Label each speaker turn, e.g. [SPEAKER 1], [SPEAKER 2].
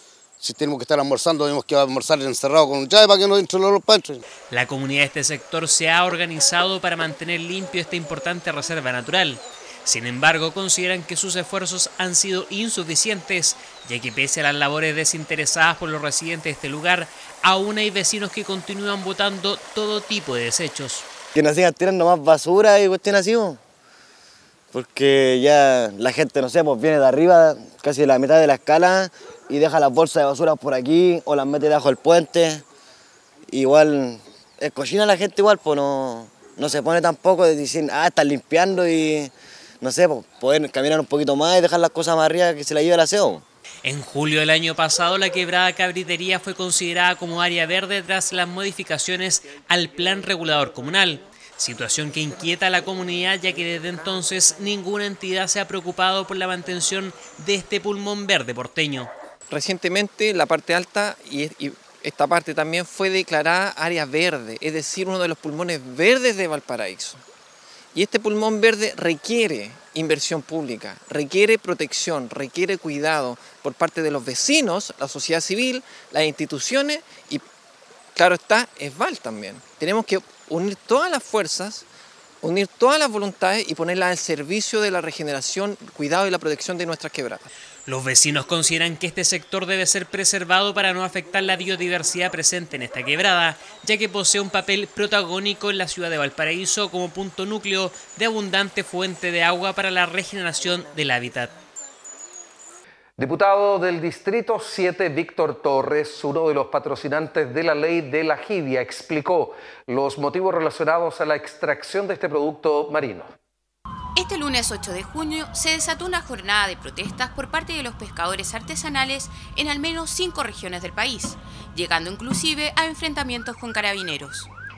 [SPEAKER 1] si tenemos que estar almorzando, tenemos que almorzar encerrado con llave para que no entre los panchos.
[SPEAKER 2] La comunidad de este sector se ha organizado para mantener limpio esta importante reserva natural. Sin embargo, consideran que sus esfuerzos han sido insuficientes, ya que pese a las labores desinteresadas por los residentes de este lugar, aún hay vecinos que continúan botando todo tipo de desechos.
[SPEAKER 3] Que nos sigan tirando más basura y cuestiones así, porque ya la gente, no sé, pues viene de arriba, casi de la mitad de la escala, y deja las bolsas de basura por aquí o las mete debajo del puente. Igual es cochina la gente igual, pues no, no se pone tampoco de decir, ah, están limpiando y no sé, pues, poder caminar un poquito más y dejar las cosas más arriba que se la lleve el aseo.
[SPEAKER 2] En julio del año pasado, la quebrada cabritería fue considerada como área verde tras las modificaciones al plan regulador comunal. Situación que inquieta a la comunidad ya que desde entonces ninguna entidad se ha preocupado por la mantención de este pulmón verde porteño.
[SPEAKER 4] Recientemente la parte alta y, esta parte también fue declarada área verde, es decir, uno de los pulmones verdes de Valparaíso. Y este pulmón verde requiere inversión pública, requiere protección, requiere cuidado por parte de los vecinos, la sociedad civil, las instituciones y, claro está, ESVAL también. Tenemos que unir todas las fuerzas, unir todas las voluntades y ponerlas al servicio de la regeneración, cuidado y la protección de nuestras quebradas.
[SPEAKER 2] Los vecinos consideran que este sector debe ser preservado para no afectar la biodiversidad presente en esta quebrada, ya que posee un papel protagónico en la ciudad de Valparaíso como punto núcleo de abundante fuente de agua para la regeneración del hábitat.
[SPEAKER 5] Diputado del Distrito 7, Víctor Torres, uno de los patrocinantes de la ley de la jibia, explicó los motivos relacionados a la extracción de este producto marino.
[SPEAKER 6] Este lunes 8 de junio se desató una jornada de protestas por parte de los pescadores artesanales en al menos cinco regiones del país, llegando inclusive a enfrentamientos con carabineros.